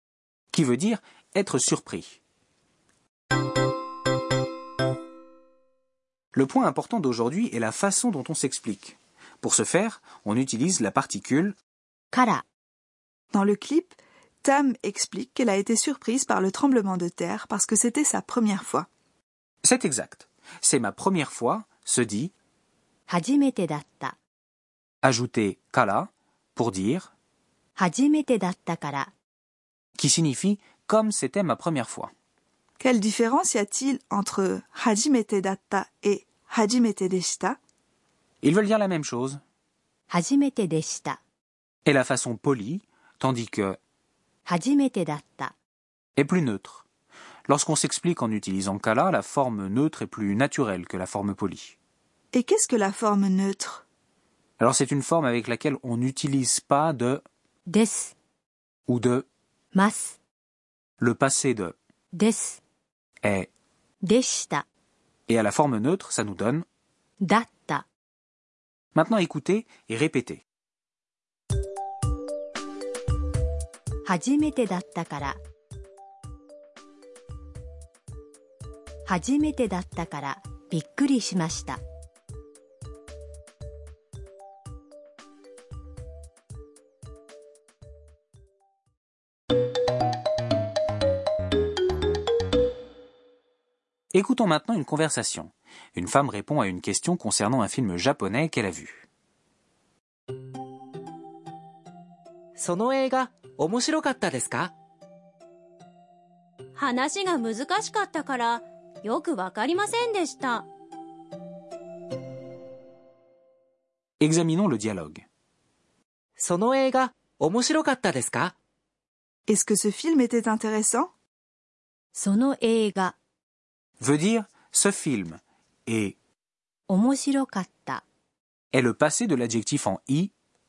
qui veut dire être surpris. Le point important d'aujourd'hui est la façon dont on s'explique. Pour ce faire, on utilise la particule から Dans le clip, Tam explique qu'elle a été surprise par le tremblement de terre parce que c'était sa première fois. C'est exact. C'est ma première fois, se dit, 初めてだった ajouter kala pour dire, 初めてだったから qui signifie comme c'était ma première fois. Quelle différence y a-t-il entre Hajimete Datta et Hajimete Deshita Ils veulent dire la même chose. 初めてでした Et la façon polie, tandis que 初めてだった est plus neutre. Lorsqu'on s'explique en utilisant kala, la forme neutre est plus naturelle que la forme polie. Et qu'est-ce que la forme neutre Alors c'est une forme avec laquelle on n'utilise pas de です、 ou de ます、 le passé de です、 est でした、 et à la forme neutre ça nous donne. だった。 Maintenant écoutez et répétez. 初めてだったから初めてだったからびっくりしました Écoutons maintenant une conversation. Une femme répond à une question concernant un film japonais qu'elle a vu. その映画面白かったですか話が難しかったからよくわかりませんでした Examinons le dialogue. その映画面白かったですか Est-ce que ce film était intéressant その映画 Veut dire ce film et 面白かった est le passé de l'adjectif en i